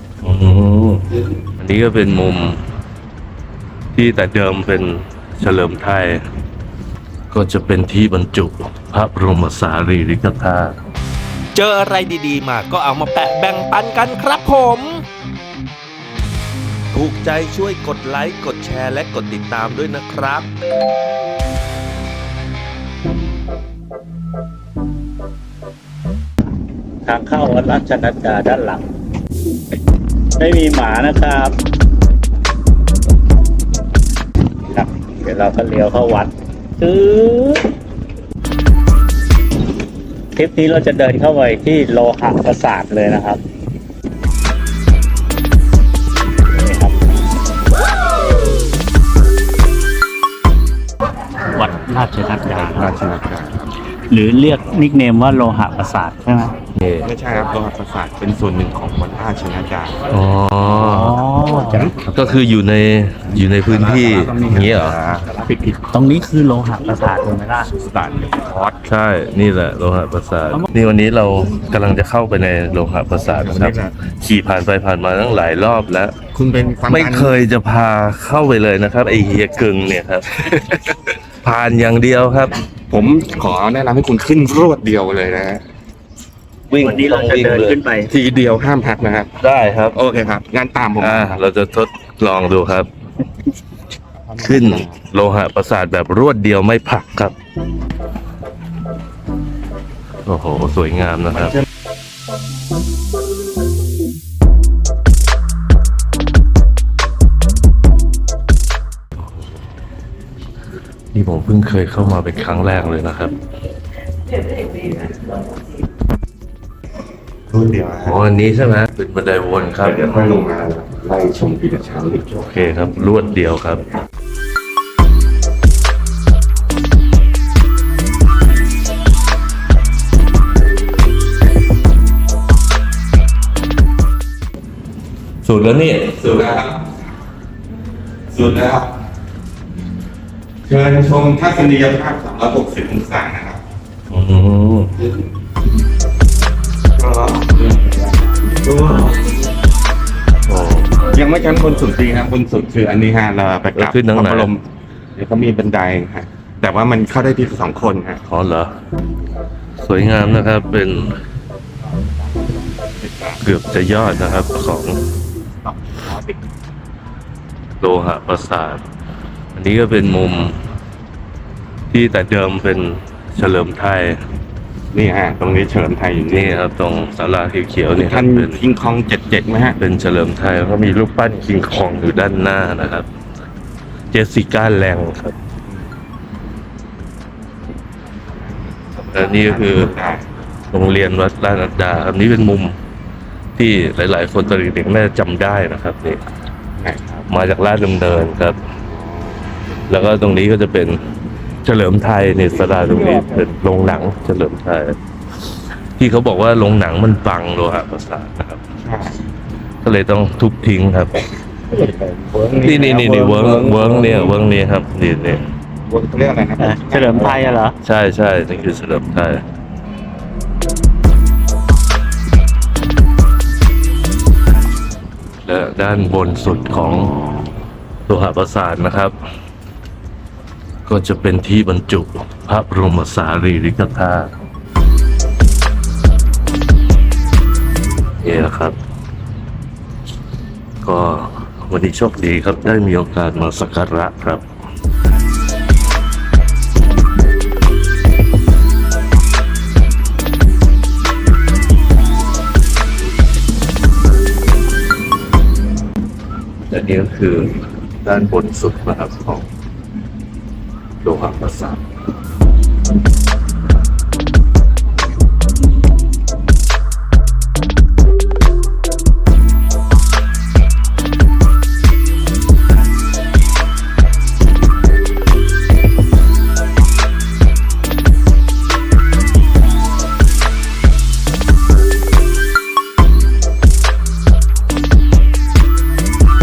อืมอันนี้ก็เป็นมุม ที่แต่เดิมเป็นเฉลิมไทย ก็จะเป็นที่บรรจุพระบรมสารีริกธาตุเจออะไรดีๆ มาก็เอามาแปะแบ่งปันกันครับผม ถูกใจช่วยกดไลค์กดแชร์และกดติดตามด้วยนะครับ ทางเข้าวัดราชนัดดาด้านหลัง ไม่มีหมานะครับครับ เดี๋ยวเราก็เลี้ยวเข้าวัดซื้อทริปนี้เราจะเดินเข้าไปที่โลหะประสาทเลยนะครับนี่ครับวัดราชนัดดาราชนัดดาหรือเรียกนิกเนมว่าโลหะประสาทใช่ไหม ไม่ใช่ครับโลหะประสาทเป็นส่วนหนึ่งของวัดราชนัดดาอ๋อจ้ะก็คืออยู่ในอยู่ในพื้นที่อย่างนี้เหรอ ผิดผิดตรงนี้คือโลหะประสาทถูกไหมล่ะสถานคอร์สใช่ นี่แหละโลหะประสาท นี่วันนี้เรากำลังจะเข้าไปในโลหะประสาทนะครับ ขี่ผ่านไปผ่านมาตั้งหลายรอบแล้ว คุณเป็นความไม่ดันเคยจะพาเข้าไปเลยนะครับไอเฮียกึ่งเนี่ยครับ ผ่านอย่างเดียวครับ ผมขอแนะนำให้คุณขึ้นรวดเดียวเลยนะฮะ วิ่งวันนี้เราจะเดินขึ้นไป ทีเดียวห้ามพักนะครับ ได้ครับ โอเคครับ งานตามผมอ่าเราจะทดลองดูครับ ขึ้นโลหะประสาทแบบรวดเดียวไม่ผลักครับ โอ้โห สวยงามนะครับนี่ผมเพิ่งเคยเข้ามาเป็นครั้งแรกเลยนะครับ รวดเดียวอ๋ออันนี้ใช่ไหมเป็นบันไดวนครับ เดี๋ยวค่อยลงมาไล่ชมทีละชั้นโอเคครับ รวดเดียวครับ สุดแล้วนี่ สุดแล้วครับ สุดแล้วครับ เชิญชมทัศนียภาพ 360 องศานะครับ อืม โอ้ยังไม่ชั้นบนสุดจริงนะบนสุดคืออันนี้ฮะเราไปกราบแล้วขึ้นทางไหน พระบรมเดี๋ยวเขามีบันไดฮะแต่ว่ามันเข้าได้ที่สองคนฮะอ๋อเหรอ สวยงามนะครับเป็นเกือบจะยอดนะครับของโลหะประสาท อันนี้ก็เป็นมุมที่แต่เดิมเป็นเฉลิมไทย นี่ฮะตรงนี้เฉลิมไทยอยู่นี่นี่ครับตรงศาลาเขียวๆนี่ครัท่าบนเป็นคิงคองเจ็ดเจ็ดไหมฮะ เป็นเฉลิมไทยแล้วก็มีรูปปั้นคิงคองอยู่ด้านหน้านะครับ เจสสิก้าแรงครับและนี่ก็คือ โรงเรียนวัดราชนัดดาอันนี้เป็นมุมที่หลาย ๆ คนตอนเด็กๆน่าจะจำได้นะครับนี่มาจากราชดำเนินครับ แล้วก็ตรงนี้ก็จะเป็น เฉลิมไทยในสลาตรงนี้เป็นโรงหนังเฉลิมไทย ที่เขาบอกว่าโรงหนังมันบังโลหะประสาทนะครับ ก็เลยต้องทุบทิ้งครับ นี่นี่นี่นี่เวิร์กเวิร์กเนี่ยเวิร์กเนี่ยครับนี่นี่เวิร์กเรียกอะไรนะเอ่อเฉลิมไทยอะเหรอ ใช่ใช่นี่คือเฉลิมไทยและด้านบนสุดของโลหะประสาทนะครับ ก็จะเป็นที่บรรจุพระบรมสารีริกธาตุนี่นะครับ ก็วันนี้โชคดีครับได้มีโอกาสมาสักการะครับและนี่ก็คือด้านบนสุดนะครับของ โล